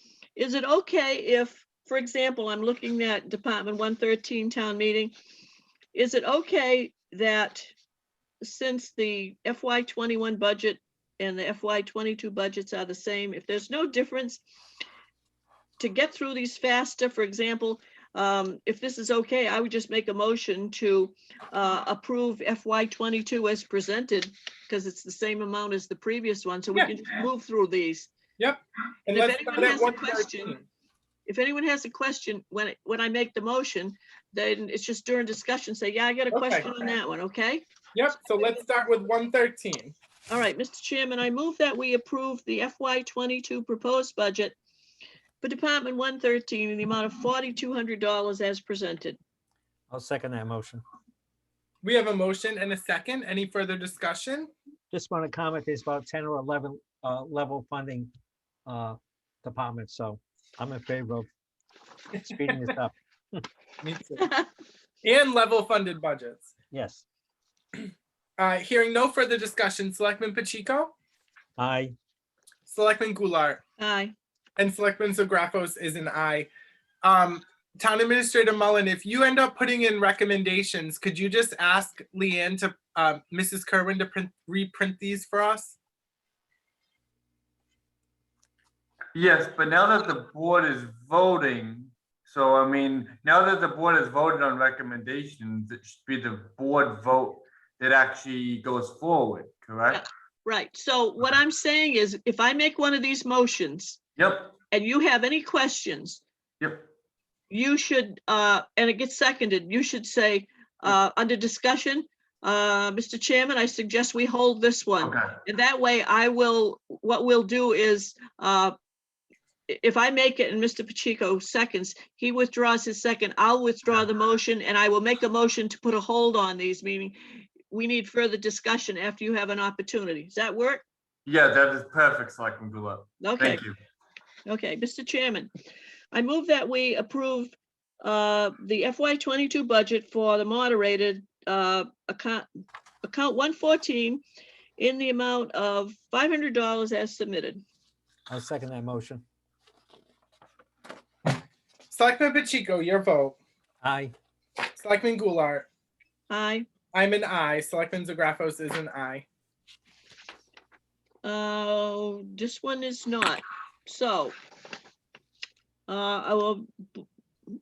Is it okay if, for example, I'm looking at Department one thirteen town meeting? Is it okay that since the FY twenty-one budget and the FY twenty-two budgets are the same, if there's no difference to get through these faster, for example, um, if this is okay, I would just make a motion to uh, approve FY twenty-two as presented because it's the same amount as the previous one, so we Yeah. can just move through these. And if let's anyone start at has a 113. question- If anyone has a question, when, it- when I make the motion, then it's just during discussion, say, yeah, I got a Okay. question on that one, okay? Yep, so let's start with one thirteen. All right, Mr. Chairman, I move that we approve the FY twenty-two proposed budget for Department one thirteen in the amount of forty-two hundred dollars as presented. I'll second that motion. We have a motion and a second. Any further discussion? Just want to comment, there's about 10 or 11 uh, level funding uh, departments, so I'm in favor of speeding this up. Me too. And level funded budgets. Yes, Uh, hearing no further discussion, Selectman Pacheco, I, Selectman Goulart, Aye, and Selectman Zagrafos is an aye. Um, Town Administrator Mullen, if you end up putting in recommendations, could you just ask Leanne to, uh, Mrs. Kerwin to print, reprint these for us? Yes, but now that the board is voting, so I mean, now that the board has voted on recommendations, it should be the board vote that actually goes forward, correct? right. So what I'm saying is if I make one of these motions Yep, and you have any questions, yep, you should, uh, and it gets seconded, you should say, uh, under discussion, uh, Mr. Chairman, I suggest we hold this one. okay, And that way I will, what we'll do is, uh, i- if I make it and Mr. Pacheco seconds, he withdraws his second, I'll withdraw the motion and I will make a motion to put a hold on these, meaning we need further discussion after you have an opportunity. Does that work? yeah, that is perfect, Selectman Goulart, Okay, thank you. okay. Mr. Chairman, I move that we approve uh, the FY twenty-two budget for the moderated uh, account, account one fourteen in the amount of five hundred dollars as submitted. I'll second that motion. Selectman Pacheco, your vote. I, Selectman Goulart, Aye. I'm an aye. Selectman Zagrafos is an aye. Uh, this one is not, so. Uh, I will,